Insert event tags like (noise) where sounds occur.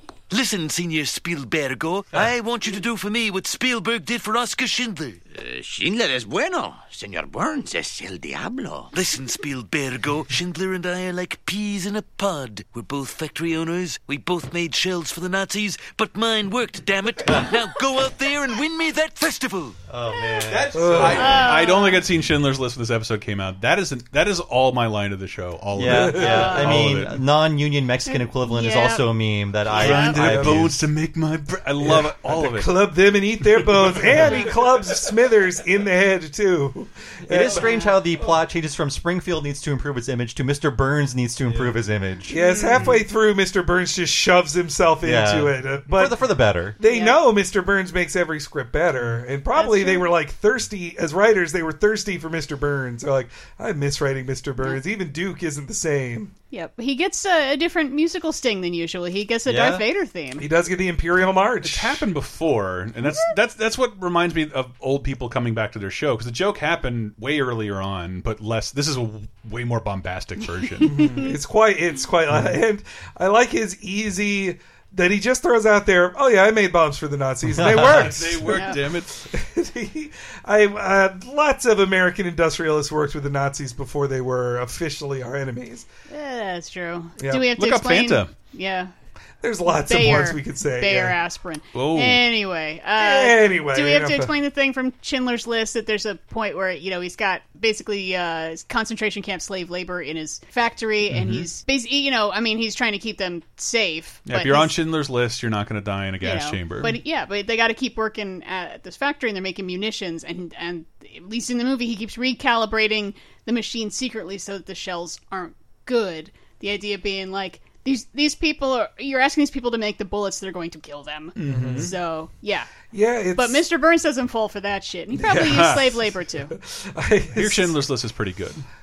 Listen, Senor Spielbergo, Ah. I want you to do for me what Spielberg did for Oscar Schindler. Schindler es bueno. Senor Burns es el diablo. Listen, Spielbergo, Schindler and I are like peas in a pod. We're both factory owners. We both made shells for the Nazis, but mine worked, (laughs) damn it. now go out there and win me that festival. Uh, Oh, man. That's Oh. I, I don't think I'd seen Schindler's List when this episode came out. That is that is all my line of the show. All Yeah, of it. yeah. I All of it. mean, non-union Mexican equivalent is Yeah. also a meme that I Grind I their abuse. bones to make my. Br I love it, all of it. Club them and eat their bones. (laughs) (laughs) and he clubs Smithers in the head, too. It is strange how the plot changes from Springfield needs to improve its image to Mr. Burns needs to improve his image. Yes, halfway through, Mr. Burns just shoves himself Yeah. into it. Uh, But for the for the better. They know Mr. Burns makes every script better, and probably they were like thirsty as writers. They were thirsty for Mr. Burns. They're like, I miss writing Mr. Burns. Even Duke isn't the same. Yep. He gets a, a different musical sting than usual. He gets a Yeah. Darth Vader theme. He does get the Imperial March. It's happened before, and that's that's that's what reminds me of old people coming back to their show because the joke happened way earlier on, but less. This is a w- way more (laughs) bombastic (laughs) version. it's quite. It's quite. uh, Hmm. And I like his easy that he just throws out there. Oh yeah, I made bombs for the Nazis. (laughs) And they worked. they worked. Damn (laughs) it. I uh, lots of American industrialists worked with the Nazis before they were officially our enemies. Yeah, that's true. Yeah. Do we have Look to up explain? Fanta. Yeah. There's lots of Bayer, words we could say. Bayer yeah. aspirin. Whoa. Anyway. Uh, Anyway, Do we have to yeah. explain the thing from Schindler's List that there's a point where you know he's got basically uh, his concentration camp slave labor in his factory, and Mhm. Mm-hmm. he's basically you know I mean he's trying to keep them safe. Yeah, but if you're on he's- Schindler's List, you're not going to die in a you gas know, chamber. But yeah, but they got to keep working at this factory, and they're making munitions, and and at least in the movie, he keeps recalibrating the machine secretly so that the shells aren't good. The idea being like these these people are you're asking these people to make the bullets that are going to kill them. Mhm. So yeah, yeah. It's, But Mr. Burns doesn't fall for that shit, and he probably Yeah. used slave labor (laughs) too. Your Schindler's List is pretty good.